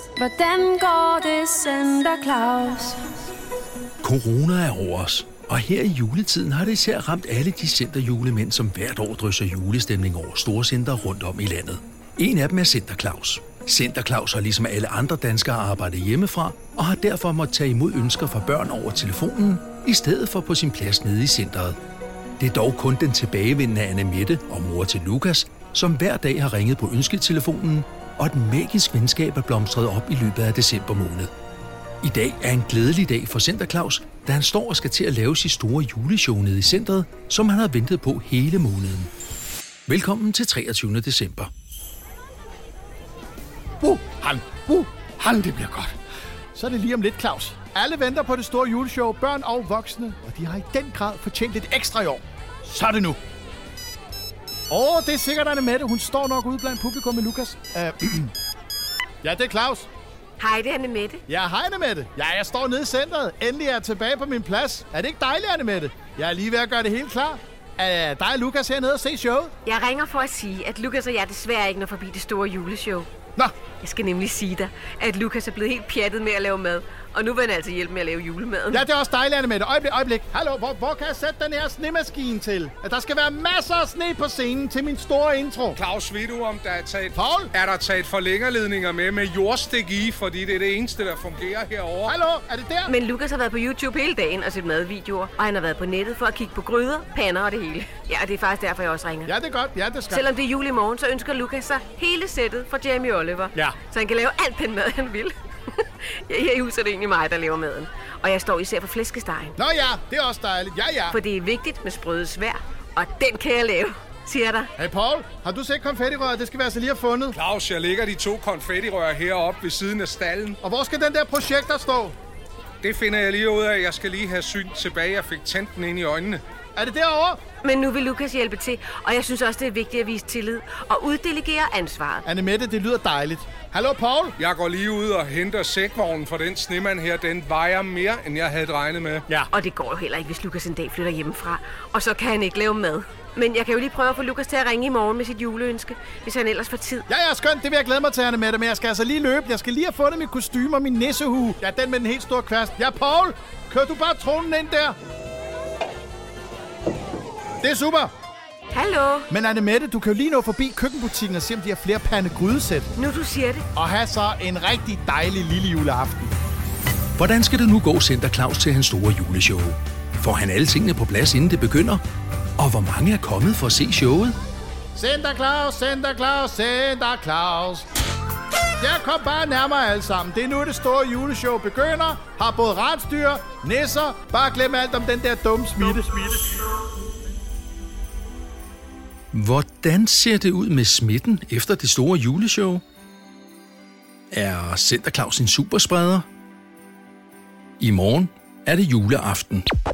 Hvordan går det, Santa Claus? Corona er over os, og her i juletiden har det især ramt alle de centerjulemænd, som hvert år drysser julestemning over store center rundt om i landet. En af dem er Center Claus. Center Claus har ligesom alle andre danskere arbejdet hjemmefra, og har derfor måttet tage imod ønsker fra børn over telefonen, i stedet for på sin plads nede i centret. Det er dog kun den tilbagevendende Anne Mette og mor til Lukas, som hver dag har ringet på ønsketelefonen, og et magisk venskab er blomstret op i løbet af december måned. I dag er en glædelig dag for Center Claus, da han står og skal til at lave sit store juleshow nede i centret, som han har ventet på hele måneden. Velkommen til 23. december. Wuhan, Wuhan, det bliver godt. Så er det lige om lidt, Claus. Alle venter på det store juleshow, børn og voksne, og de har i den grad fortjent lidt ekstra i år. Så er det nu. Åh, det er sikkert Anne Mette. Hun står nok ude blandt publikum med Lukas. Uh, ja, det er Claus. Hej, det er Anne Mette. Ja, hej Anne Mette. Ja, jeg står nede i centret. Endelig er jeg tilbage på min plads. Er det ikke dejligt, Anne Mette? Jeg er lige ved at gøre det helt klar. Er dig og Lukas hernede og se showet? Jeg ringer for at sige, at Lukas og jeg desværre ikke når forbi det store juleshow. Nå, Jeg skal nemlig sige dig, at Lukas er blevet helt pjattet med at lave mad. Og nu vil han altså hjælpe med at lave julemaden. Ja, det er også dejligt, Anne Mette. Øjeblik, øjeblik. Hallo, hvor, hvor kan jeg sætte den her snemaskine til? At Der skal være masser af sne på scenen til min store intro. Claus, ved du, om der er taget, Paul? er der taget forlængerledninger med med jordstik i, fordi det er det eneste, der fungerer herovre. Hallo, er det der? Men Lukas har været på YouTube hele dagen og set madvideoer, og han har været på nettet for at kigge på gryder, pander og det hele. Ja, og det er faktisk derfor, jeg også ringer. Ja, det er godt. Ja, det skal. Selvom det er jul i morgen, så ønsker Lukas sig hele sættet fra Jamie Oliver. Ja. Så han kan lave alt den mad, han vil. ja, her i huset er det egentlig mig, der laver maden. Og jeg står især for flæskestegen. Nå ja, det er også dejligt. Ja, ja. For det er vigtigt med sprøde svær, og den kan jeg lave, siger jeg dig. Hey, Paul, har du set konfettirøret? Det skal være så lige have fundet. Claus, jeg lægger de to konfettirør heroppe ved siden af stallen. Og hvor skal den der projekter stå? Det finder jeg lige ud af. Jeg skal lige have syn tilbage. Jeg fik tændt den ind i øjnene. Er det derovre? Men nu vil Lukas hjælpe til, og jeg synes også, det er vigtigt at vise tillid og uddelegere ansvaret. Anne Mette, det lyder dejligt. Hallo, Paul? Jeg går lige ud og henter sækvognen for den snemand her. Den vejer mere, end jeg havde regnet med. Ja. Og det går jo heller ikke, hvis Lukas en dag flytter hjemmefra, og så kan han ikke lave mad. Men jeg kan jo lige prøve at få Lukas til at ringe i morgen med sit juleønske, hvis han ellers får tid. Ja, ja, skønt. Det vil jeg glæde mig til, Anne Mette. Men jeg skal altså lige løbe. Jeg skal lige have fundet mit kostume og min nissehue. Ja, den med den helt store kvast. Ja, Paul, kør du bare tronen ind der. Det er super. Hallo, Men Anne Mette, du kan jo lige nå forbi køkkenbutikken og se, om de har flere pande grydesæt. nu du siger det. Og have så en rigtig dejlig lille juleaften. Hvordan skal det nu gå Center Claus til hans store juleshow? Får han alle tingene på plads, inden det begynder? Og hvor mange er kommet for at se showet? Santa Claus, Santa Claus, Santa Claus. Jeg kom bare nærmere alle sammen. Det er nu, det store juleshow begynder. Har både rensdyr, nisser. Bare glem alt om den der dumme smitte. Hvordan ser det ud med smitten efter det store juleshow? Er Center Claus en superspreder? I morgen er det juleaften.